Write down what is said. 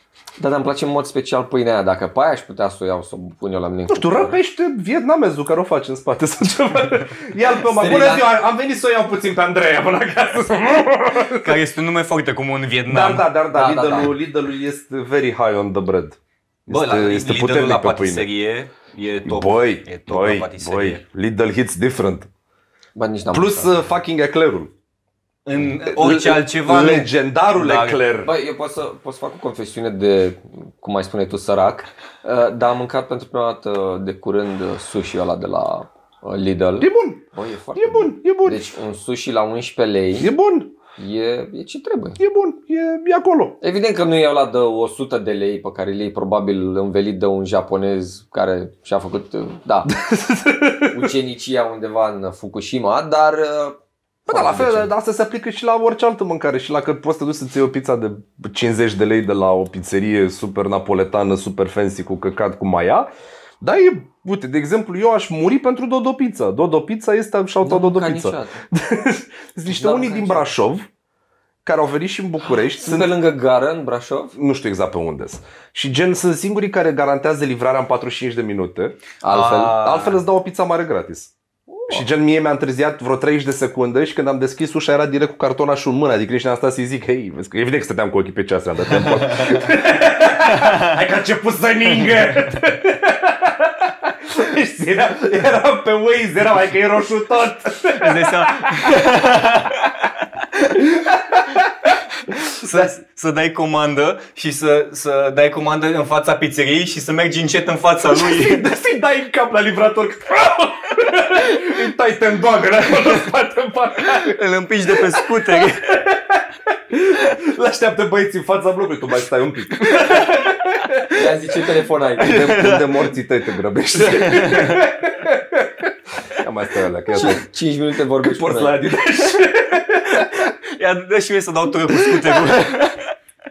Da, dar îmi place în mod special pâinea aia. Dacă pe aia aș putea să o iau, să o pun eu la mine în Nu știu, cuptor. răpește vietnamezul care o face în spate sau ceva. Ia-l pe mai. Striga. Bună ziua, am venit să o iau puțin pe Andreea până acasă. Care este un nume foarte comun în Vietnam. Dar da, dar da, Da, da, Lidl-ul, Lidl-ul este very high on the bread. Bă, este, la, este Lidl-ul puternic la pe pâine. patiserie e top. Băi, e top la băi, patiserie. băi, Lidl hits different. Bă, nici n-am Plus mâncat. uh, fucking eclerul. În orice altceva nu. Legendarul Da. ecler. Bă, eu pot să, pot să fac o confesiune de, cum mai spune tu, sărac, uh, dar am mâncat pentru prima dată de curând uh, sushi ăla de la uh, Lidl. E bun, Bă, e foarte e bun, e bun. Deci un sushi la 11 lei E bun, e, e ce trebuie. e bun, e, e acolo. Evident că nu e ăla de 100 de lei pe care lei probabil învelit de un japonez care și-a făcut, da, ucenicia undeva în Fukushima, dar... uh, Bă, da, la fel, dar asta se aplică și la orice altă mâncare și la că poți să te duci să-ți iei o pizza de 50 de lei de la o pizzerie super napoletană, super fancy, cu căcat, cu maia. Dar e, uite, de exemplu, eu aș muri pentru Dodo Pizza. Dodo Pizza este, shout out Dodo Pizza. Sunt niște N-am mâncat unii din niciodată. Brașov care au venit și în București. Sunt pe Sunt, lângă gară în Brașov? nu știu exact pe unde Și gen, sunt singurii care garantează livrarea în 45 de minute. Altfel, A, Altfel îți dau o pizza mare gratis. Și gen mie mi-a întârziat vreo 30 de secunde și când am deschis ușa era direct cu cartonașul în mână, adică nici n-am stat să-i zic, hei, vezi că evident că stăteam cu ochii pe ceas, am dat în pat. Hai că a început să ningă! Știi, era, era pe Waze, era mai că e roșu tot. Îți dai seama. să, să dai comandă și să, să dai comandă în fața pizzeriei și să mergi încet în fața lui. Să-i, să-i dai în cap la livrator. că- Îi tai tendoagă, acolo în spate, în parcare. Îl împingi de pe scutere. L-așteaptă băieții în fața blocului, tu mai stai un pic. ea zice telefon ai. Unde, unde morții tăi te grăbești? Am mai stai alea, că iată. 5 minute vorbești Porți la Adidas. Ia dă și mie să dau tură cu scuterul.